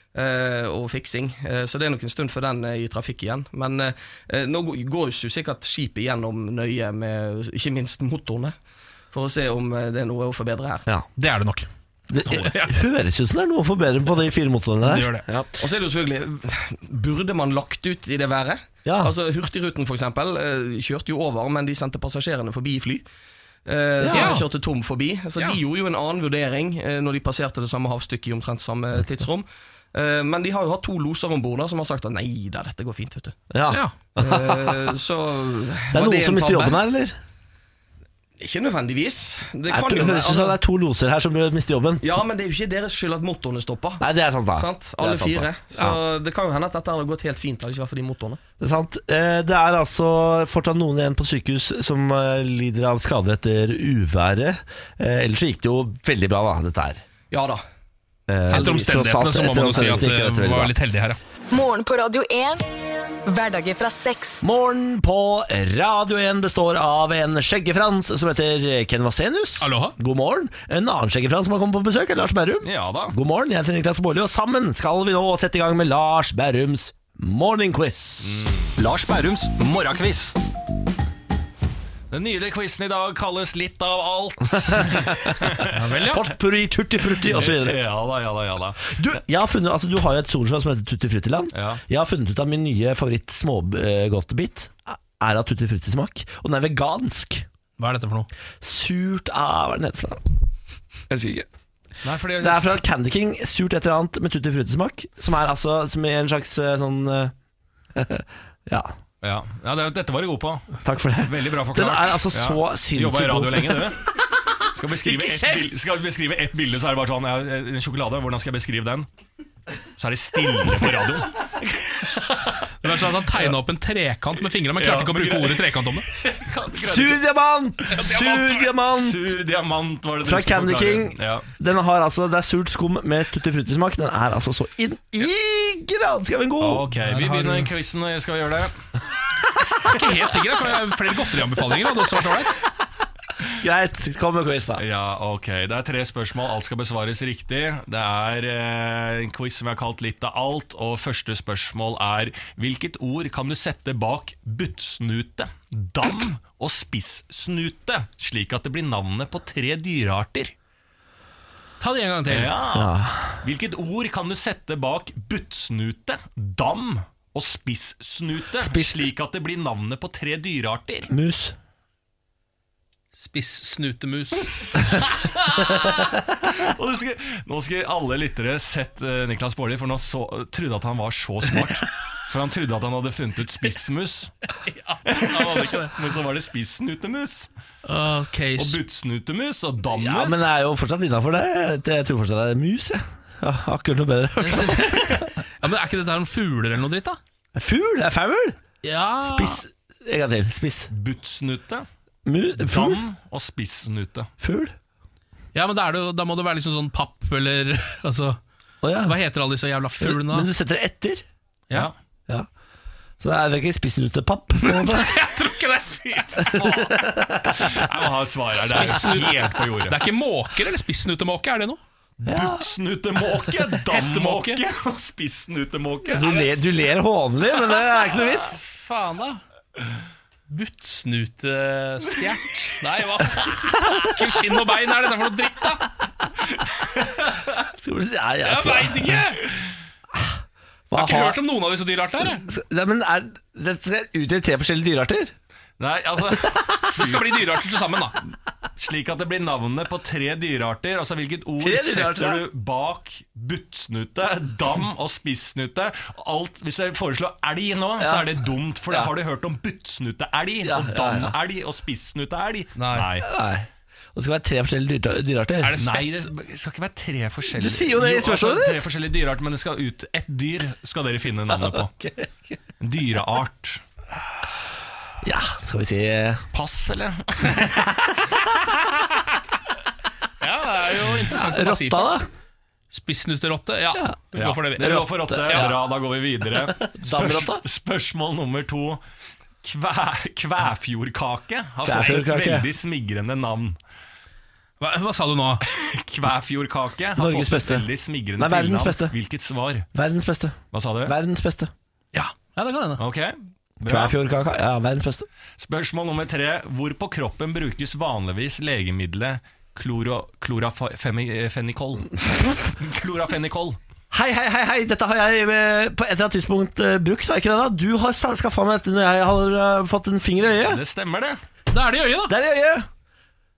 eh, og fiksing, Eh, så det er nok en stund før den er i trafikk igjen. Men eh, eh, nå går- går jo sikkert skipet gjennom nøye med ikke minst motorene, for å se om eh, det er noe å forbedre her. ja. Det er det nok. Det, det høres ut som det er noe å forbedre på de fire motorene der. Det gjør det. Ja. Og så er det jo selvfølgelig Burde man lagt ut i det været? Ja. Altså Hurtigruten for eksempel eh, kjørte jo over, men de sendte passasjerene forbi i fly. Eh, Så Ja. de kjørte tom forbi. Så Ja. De gjorde jo en annen vurdering eh, når de passerte det samme havstykket i omtrent samme tidsrom. Eh, Men de har jo hatt to loser om bord som har sagt at nei da, dette går fint. vet du Ja. Ja. Eh, Så Det er noen som mister jobben her, eller? Ikke nødvendigvis. Det Det kan jo høres ut som det være altså, er to loser her som mister jobben. Ja, men det er jo ikke deres skyld at motorene stopper. Nei, det er sant, da. Sant? Det er Alle sant, da. fire. Så Ja. det kan jo hende at dette hadde gått helt fint hadde det ikke vært for de motorene. Det er sant. Eh, Det er altså fortsatt noen igjen på sykehus som eh, lider av skader etter uværet. Eh, Ellers så gikk det jo veldig bra, da, dette her. Ja da. Eh, Etter omstendighetene så må man jo si at gikk dette vi veldig bra. var litt heldige her, ja. Morgen på Radio 1. Hverdager fra seks. Morgen på Radio 1 består av en skjeggefrans som heter Ken Vasenius. Aloha. God morgen. En annen skjeggefrans som har kommet på besøk, er Lars Berrum. Ja da. God morgen, jeg heter Niklas Baarli, og sammen skal vi nå sette i gang med Lars Berrums morning quiz. Mm. Lars Bærums morgenquiz. Den nylige quizen i dag kalles Litt av alt. ja vel, ja. Potpurri, tutti frutti osv. ja da, ja da, ja da. Du, jeg har funnet, altså, du har jo et solslag som heter Tutti Fruttiland. Ja. Jeg har funnet ut av min nye favoritt smågodtbit er av tutti frutti-smak, og den er vegansk. Hva er dette for noe? Surt av Hva er den heter for noe? Jeg sier ikke. Nei, fordi, Det er fra Candy King, surt et eller annet med tutti frutti-smak. Som er altså som er en slags eh, sånn eh, Ja, ja, ja, det, dette var du god på. takk for det. Veldig bra Den forklart. er altså så sinnssykt Jobba i radio god. lenge, du. Skal beskrive, ett bilde, skal beskrive ett bilde, så er det bare sånn ja, En sjokolade, hvordan skal jeg beskrive den? Så er det stille på radioen. Det var sånn at Han tegna opp en trekant med fingrene, men klarte Ja, ikke å men bruke greit. ordet trekant om det. Sur diamant! Sur diamant! Sur diamant var det du Fra skulle Candy forklare. King. Ja. Den har altså, Det er surt skum med tutti frutti-smak. Den er altså så inn i granskauen god! Ah, Ok, vi har begynner du- quizen. Skal vi gjøre det? Jeg er ikke helt sikker, altså. jeg kan ha Flere godterianbefalinger hadde også vært ålreit. Greit, kom med quiz, da. Ja, ok. Det er tre spørsmål, alt skal besvares riktig. Det er eh, en quiz som jeg har kalt litt av alt, og første spørsmål er Hvilket ord kan du sette bak buttsnute, dam og spissnute, slik at det blir navnet på tre dyrearter? Ta det en gang til. Ja. Hvilket ord kan du sette bak buttsnute, dam og spissnute, Spiss- slik at det blir navnet på tre dyrearter? Mus. Spissnutemus. Og det skal, nå skal alle lyttere sett eh, Niklas Baarli, for nå så, trodde at han var så smart. For han trodde at han hadde funnet ut spissmus, Ja, han hadde ikke det. men så var det spissnutemus Ok, og sp- buttsnutemus og Ja, men dammus. det er jo fortsatt innafor det. Jeg tror fortsatt det er mus, jeg. Ja, akkurat noe bedre. ja, men Er ikke dette her om fugler eller noe dritt, da? Fugl? Det er faul! Ja. Spiss. En gang til. Spiss. Buttsnute, Mu, fugl? dam og spissnute. Fugl? ja, men da, er det, jo- da må det være liksom sånn papp eller altså, Å ja. Hva heter alle disse jævla fuglene, Men da? du setter det etter? Ja. Ja. Så det er ikke spissnutepapp? på en måte. Jeg tror ikke det! Fy faen! Jeg må ha et svar her. Det er helt på Det jordet. er ikke måker eller spissnutemåke, er det noe? Buttsnutemåke, dammåke og spissnutemåke. Du ler, du ler hånlig, men det er ikke noe vits. Faen, da. Buttsnutestjert. Nei, hva faen? Skinn og bein er dette for noe dritt, da? Nei, Jeg altså, veit ikke! Jeg hva har ikke har hørt om noen av disse dyreartene her. jeg. Nei, men er, det skal utgjøre tre forskjellige dyrearter? Nei, altså Det skal bli dyrearter til sammen, da. Slik at det blir navnet på tre dyrearter. Altså hvilket ord Tre dyrearter, setter ja. du bak buttsnute, dam og spissnute? Alt, hvis jeg foreslår elg nå, så er det dumt, for da har du hørt om buttsnuteelg Ja, og ja, ja. damelg og spissnuteelg. Nei. Nei. Og det skal være tre forskjellige dyre- Er dyrearter? det Nei, spett? det skal ikke være tre forskjellige Du altså, sier jo det i spørsmålet ditt. Tre forskjellige dyrearter, men det skal ut ett dyr skal dere finne navnet på. En Dyreart. Ja, skal vi si eh, Pass, eller? Ja, det er jo interessant. å si rotta, på, da? altså. Spissnuterotte? Ja, vi Ja, går for det. det vi. går for rotte. Ja. Bra, da går vi videre. Damrotta? spørsmål nummer to. Kvæ, kvæfjordkake har fått et Kvæfjordkake. veldig smigrende navn. Hva, hva sa du nå? Kvæfjordkake har Norges fått beste. et veldig smigrende Nei, verdens tilnavn. beste. Hvilket svar? Verdens beste. Hva sa du? Verdens beste. Ja, ja det kan hende. Ok, bra. Kvæfjordkaka. Ja, verdens beste. Spørsmål nummer tre. Hvor på kroppen brukes vanligvis legemiddelet kloro, klorafenikol. klorafenikol. Hei, hei, hei, hei, dette har jeg eh, på et eller annet tidspunkt eh, brukt, har jeg ikke det da? Du har sa- skaffa meg dette når jeg har eh, fått en finger i øyet. Det stemmer, det. Da er det i øyet, da. Der i øyet!